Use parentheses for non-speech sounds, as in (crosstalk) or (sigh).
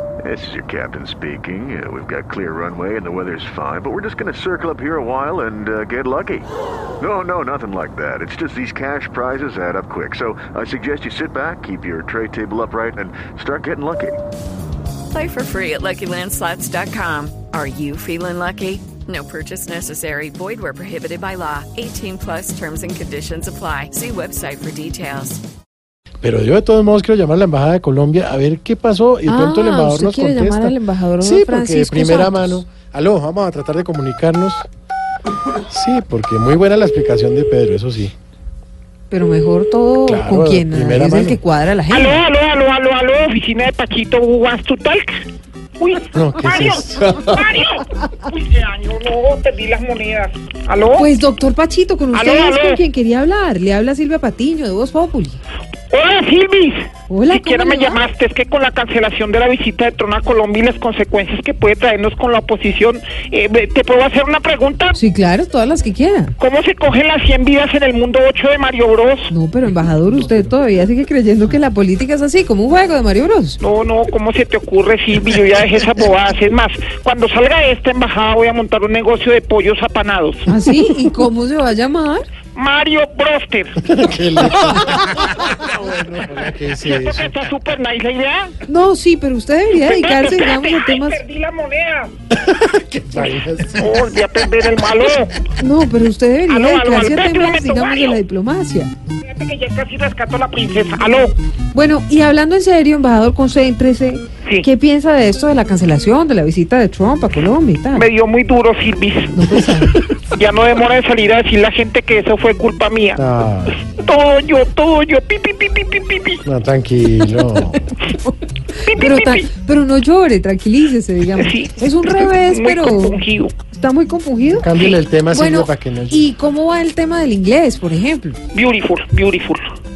This is your captain speaking. Uh, we've got clear runway and the weather's fine, but we're just going to circle up here a while and uh, get lucky. No, no, nothing like that. It's just these cash prizes add up quick. So I suggest you sit back, keep your tray table upright, and start getting lucky. Play for free at LuckyLandSlots.com. Are you feeling lucky? No purchase necessary. Void where prohibited by law. 18 plus terms and conditions apply. See website for details. Pero yo de todos modos quiero llamar a la Embajada de Colombia a ver qué pasó y de pronto el Ah, embajador usted nos quiere contesta. llamar al embajador sí, porque de Francisco primera Santos. mano. Aló, vamos a tratar de comunicarnos. Sí, porque muy buena la explicación de Pedro, eso sí. (laughs) Pero mejor todo Claro, con quien de primera es el mano. que cuadra la Aló, gente. aló, aló, aló, aló, oficina de Paquito, who wants to talk? Uy, No, ¿qué es Mario, eso? Mario. Uy, qué daño, no, perdí las monedas. Aló, Pues doctor Pachito, con usted Aló, es aló. con quien quería hablar. Le habla Silvia Patiño de Voz Populi. hola Silvis. Hola, Siquiera ¿cómo me le va? llamaste, es que con la cancelación de la visita de Trona a Colombia y las consecuencias que puede traernos con la oposición, eh, ¿te puedo hacer una pregunta? Sí, claro, todas las que quiera. ¿Cómo se cogen las 100 vidas en el mundo 8 de Mario Bros? No, pero embajador, usted todavía sigue creyendo que la política es así, como un juego de Mario Bros. No, no, ¿cómo se te ocurre, Silvi? Yo ya dejé esas bobadas. Es más, cuando salga de esta embajada voy a montar un negocio de pollos apanados. ¿Así? ¿Ah, ¿Y cómo se va a llamar? Mario Broster. ¿Qué le- (laughs) Hola, ¿qué es ¿Cierto que eso? está súper nice la idea? No, no, sí, pero usted debería (laughs) dedicarse, Espérate, digamos, a espérate. Ay, temas... Perdí la moneda. ¿Qué vainas? Oh, Volví a perder el malo. No, pero usted debería Aló, aló, dedicarse aló, a espérate un temas, momento, digamos, de Mario. la diplomacia. Fíjate que ya casi rescato a la princesa. Aló. Bueno, y hablando en serio, embajador, concéntrese. Sí. ¿Qué piensa de esto de la cancelación de la visita de Trump a Colombia y tal? Me dio muy duro, Silvis. No, pues, ah, Ya no demora en salir a decir la gente que eso fue culpa mía. Ah, Todo yo, todo yo. Pi, pi, pi, pi, pi, pi, pi. no, tranquilo. Pi, pi, pero, pi, ta- pi. pero no llore, tranquilícese, digamos. Sí. Es un revés, Muy pero compungido. está muy confundido. Cámbiale el tema, Silvia, Bueno, para que no... ¿y cómo va el tema del inglés, por ejemplo? Beautiful, beautiful.